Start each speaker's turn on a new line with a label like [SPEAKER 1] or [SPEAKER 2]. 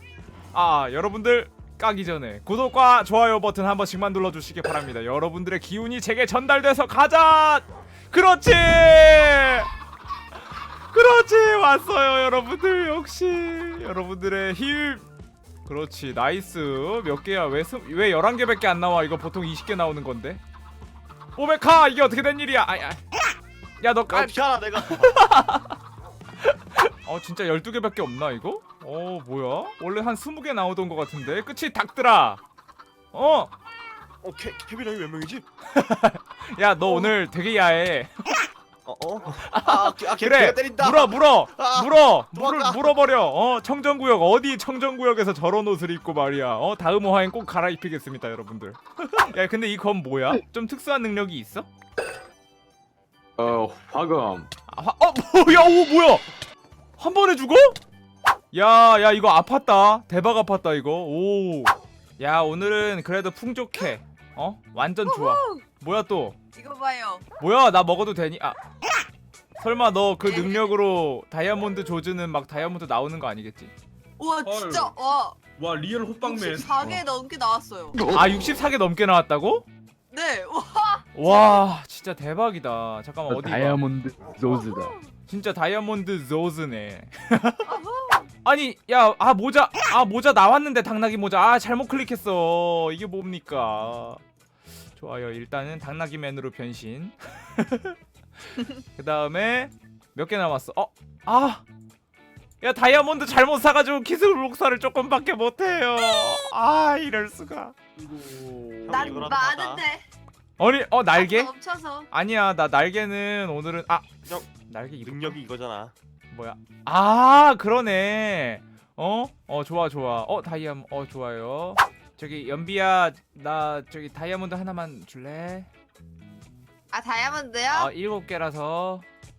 [SPEAKER 1] 아 여러분들 까기 전에 구독과 좋아요 버튼 한 번씩만 눌러주시기 바랍니다. 여러분들의 기운이 제게 전달돼서 가자! 그렇지 그렇지 왔어요 여러분들. 역시 여러분들의 힘. 그렇지 나이스. 몇 개야? 왜, 스, 왜 11개밖에 안 나와? 이거 보통 20개 나오는 건데. 오메카 이게 어떻게 된 일이야? 야너
[SPEAKER 2] 아
[SPEAKER 1] 깔...
[SPEAKER 2] 비켜라 내가.
[SPEAKER 1] 어 진짜 12개밖에 없나 이거? 어 뭐야? 원래 한 20개 나오던 것 같은데. 그치 닭들아. 어?
[SPEAKER 2] 어 케, 케빈 형이 몇 명이지?
[SPEAKER 1] 야 너 오늘 되게 야해
[SPEAKER 2] 어? 어? 아, 아 걔,
[SPEAKER 1] 그래.
[SPEAKER 2] 걔가 때린다.
[SPEAKER 1] 물어 물어.
[SPEAKER 2] 아,
[SPEAKER 1] 물어. 물을
[SPEAKER 2] 도망가.
[SPEAKER 1] 물어버려. 어 청정구역. 어디 청정구역에서 저런 옷을 입고 말이야. 어 다음 호화엔 꼭 갈아입히겠습니다 여러분들. 야 근데 이 검 뭐야? 좀 특수한 능력이 있어?
[SPEAKER 3] 어 화금.
[SPEAKER 1] 아, 화, 어 뭐야? 오 뭐야? 한 번에 죽어? 야야 이거 아팠다. 대박 아팠다 이거. 오야 오늘은 그래도 풍족해. 어? 완전 좋아. 뭐야 또?
[SPEAKER 4] 이거 봐요.
[SPEAKER 1] 뭐야 나 먹어도 되니? 아 설마 너 그 능력으로 다이아몬드 조즈는 막 다이아몬드 나오는 거 아니겠지?
[SPEAKER 4] 우와 진짜? 와.
[SPEAKER 5] 와 리얼 호빵맨.
[SPEAKER 4] 64개 넘게 나왔어요.
[SPEAKER 1] 아 64개 넘게 나왔다고?
[SPEAKER 4] 네. 와.
[SPEAKER 1] 와 진짜 대박이다. 잠깐만 어디 봐.
[SPEAKER 3] 다이아몬드 조즈다.
[SPEAKER 1] 진짜 다이아몬드 조즈네. 아니 야 아 모자 아 모자 나왔는데 당나귀 모자. 아 잘못 클릭했어. 이게 뭡니까? 좋아요. 일단은 당나귀 맨으로 변신 그 다음에 몇 개 남았어 어 아 야 다이아몬드 잘못 사가지고 기술 목사를 조금밖에 못해요 아 이럴 수가.
[SPEAKER 4] 난
[SPEAKER 2] 이거라도 받아.
[SPEAKER 4] 많은데.
[SPEAKER 1] 아니 어 날개
[SPEAKER 4] 넘쳐서.
[SPEAKER 1] 아니야 나 날개는 오늘은 아
[SPEAKER 2] 형,
[SPEAKER 1] 날개 이름
[SPEAKER 2] 능력이 이거잖아
[SPEAKER 1] 뭐야? 아 그러네. 어? 어 좋아 좋아. 어 다이아몬 어 좋아요. 저기 연비야 나 저기 다이아몬드 하나만 줄래?
[SPEAKER 4] 아 다이아몬드요?
[SPEAKER 1] 아 일곱 개라서.